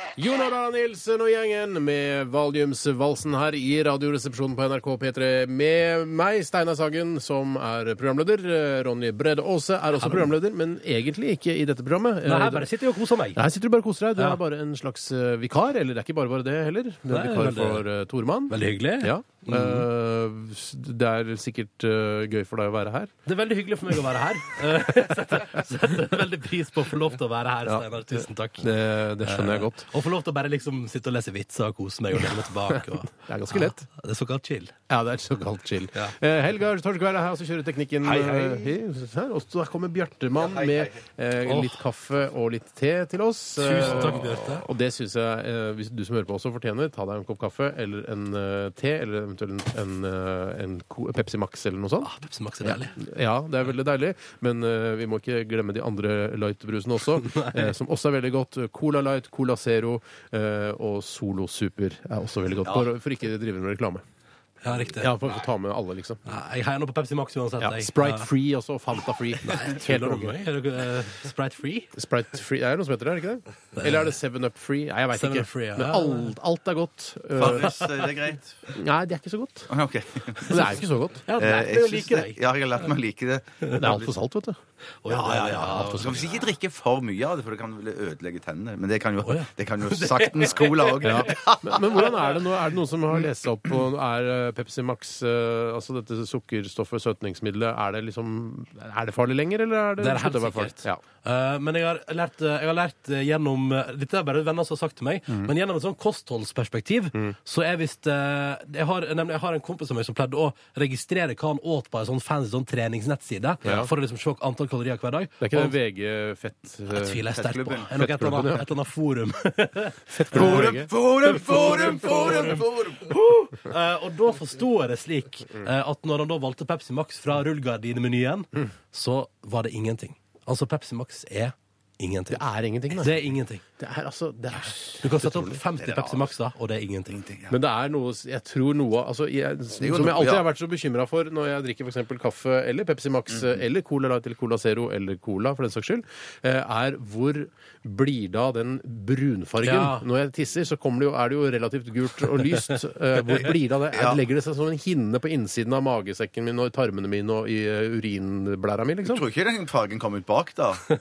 Jon Arne Nilsen og gjengen med Valiumsvalsen her i Radioresepsjonen på NRK P3. Med meg, Steinar Sagen, som er programleder. Eh, Ronny Brede Aase er også programleder, men egentlig ikke i dette programmet. Eh, Nei, her bare sitter jeg og koser meg. Her sitter du bare og koser deg. Du Ja. er bare en slags eh, vikar. Eller det er ikke bare bare det heller. Du er Nei, vikar veldig- for uh, Tormann. Veldig hyggelig. Ja. Eh, s- det er sikkert eh, gøy for deg å være her. Det er veldig hyggelig for meg å være her. Eh, Setter, setter veldig pris på å få lov til å være her, Steinar. Tusen takk. Det, det skjønner jeg godt. Og få lov til å bare liksom sitte og lese vitser og kose meg og lene meg tilbake. Og, Det er ganske lett. Ja, det er såkalt chill. Ja, det er såkalt chill. Ja. Eh, Helgar Torskvær er her, og så kjører teknikken Hei, hei. eh, her. Og så der kommer Bjartemann Ja, hei, hei, med eh, litt kaffe og litt te til oss. Tusen takk, Eh, Bjarte. Og det syns jeg eh, hvis du som hører på også fortjener. Ta deg en kopp kaffe eller en eh, te, eller eventuelt en, en, eh, en ko- Pepsi Max eller noe sånt. Ah, Pepsi Max er deilig. Ja, det er veldig deilig, men eh, vi må ikke glemme de andre light-brusene også, eh, som også er veldig godt. Cola Light, Cola Zero eh, og Solo Super er også veldig godt, for, for ikke å drive med reklame. Ja, riktig. Ja, for å ta med alle, liksom. Ja, Jeg heier nå på Pepsi Max uansett. Ja, jeg. Sprite Free også, og Fanta Free. Helt Tuller du konge. med meg? Er dere eh, Sprite free? Sprite Free, det er jo noe som heter det, er det ikke det? Eller er det Seven Up Free? Nei, jeg veit 7 ikke. Up Free, ja. Men alt, alt er godt. Uh, Farris, eh, det er greit. Nei, det er ikke så godt. Ok. Det er ikke så godt. Ja, det Eh, er jo synes like det- deg. Ja, jeg har lært meg å like det. Det er altfor salt, vet du. Å, ja, ja, ja. Du skal visst ikke drikke for mye av det, for det kan vel ødelegge tennene. Men det kan jo, ja. det kan jo saktens cola òg. Men, men hvordan er det nå? Er det noen som har lest seg opp på Er eh, Pepsi Max, eh, altså dette sukkerstoffet, søtningsmiddelet, er det liksom Er det farlig lenger, eller er det Det er helt Slutt å være farlig? sikkert. Ja. Eh, men jeg har lært, eh, jeg har lært eh, gjennom eh, Dette er bare venner som har sagt til meg, Mhm. men gjennom et sånn kostholdsperspektiv så er visst eh, jeg, har, nemlig, jeg har en kompis av meg som pleide å registrere hva han åt på en sånn fancy sånn treningsnettside Ja. for å liksom se antall kalorier hver dag. Det er ikke Og- det VG-fett jeg tviler jeg sterkt på. Fettklubben. Det Er nok et, eller annet, et eller annet forum. Forum, forum, forum, forum, forum! Eh, og da forsto jeg det slik Mm. eh, at når han da valgte Pepsi Max fra rullegardinemenyen, Mm. så var det ingenting. Altså, Pepsi Max er ingenting. Det er ingenting, Det nei. er ingenting. Det er altså det er Du kan sette opp 50 altså. Pepsi Max, da, og det er ingenting. Men det er noe Jeg tror noe altså, jeg, Som er jo jeg noe, alltid ja. har vært så bekymra for når jeg drikker f.eks. kaffe eller Pepsi Max Mm, eller Cola Light eller Cola Zero eller Cola, for den saks skyld, eh, er hvor blir da den brunfargen? Ja. Når jeg tisser, så kommer det jo, er det jo relativt gult og lyst. eh, Hvor blir det av det? Er- Ja. Legger det seg som en hinne på innsiden av magesekken min og i tarmene mine og i eh, urinblæra mi, Jeg tror liksom? ikke den fargen kom ut bak, da.